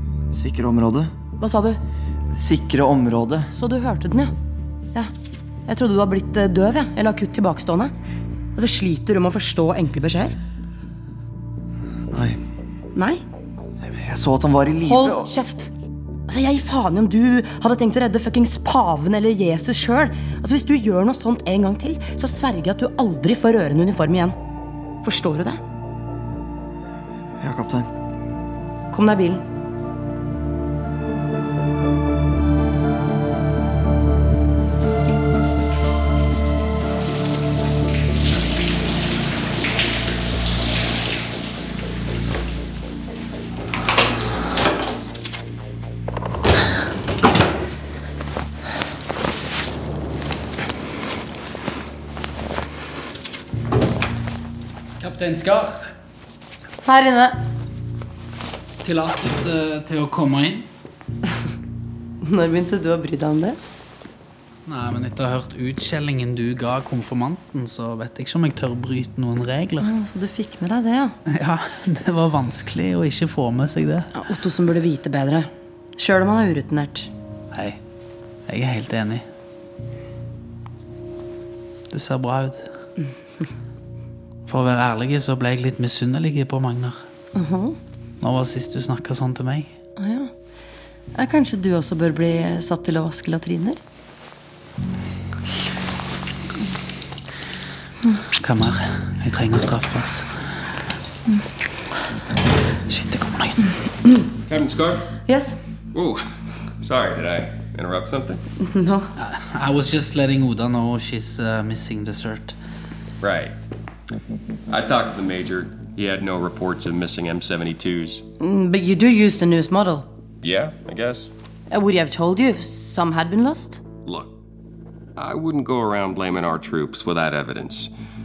Sikre området. Hva sa du? Sikre området. Så du hørte den, ja. ja. Jeg trodde du var blitt eh, døv, jeg. Eller akutt tilbakestående. Og så sliter du med å forstå enkle beskjeder? Nei. Nei? Jeg så at han var i live. Hold og- kjeft! Altså, Jeg gir faen i om du hadde tenkt å redde fuckings paven eller Jesus sjøl. Altså, hvis du gjør noe sånt en gang til, så sverger jeg at du aldri får røre en uniform igjen. Forstår du det? Ja, kaptein. Kom deg i bilen. Kaptein Skar, Her inne. tillatelse til å komme inn? Når begynte du å bry deg om det? Nei, men etter å ha hørt utskjellingen du ga konfirmanten, så vet jeg ikke om jeg tør bryte noen regler. Så du fikk med deg det, ja. Ja, det var vanskelig å ikke få med seg det. ja Otto som burde vite bedre. Sjøl om han er urutinert. Hei, jeg er helt enig. Du ser bra ut. For å være ærlig så ble jeg litt misunnelig på Magnar. Nå var sist du snakka sånn til meg. Mhm. Å ja. ja. Kanskje du også bør bli satt til å vaske latriner? Hva mer? Jeg trenger å straffes. Shit, det kommer noen. Captain Scar? Yes. Ooh, sorry, did I interrupt something? Nå. I was just letting Oda know she's uh, missing dessert. Right. I talked to the major. He had no reports of missing M72s. But you do use the newest model. Yeah, I guess. Uh, Would you have told you if some had been lost? Look, I wouldn't go around blaming our troops without evidence.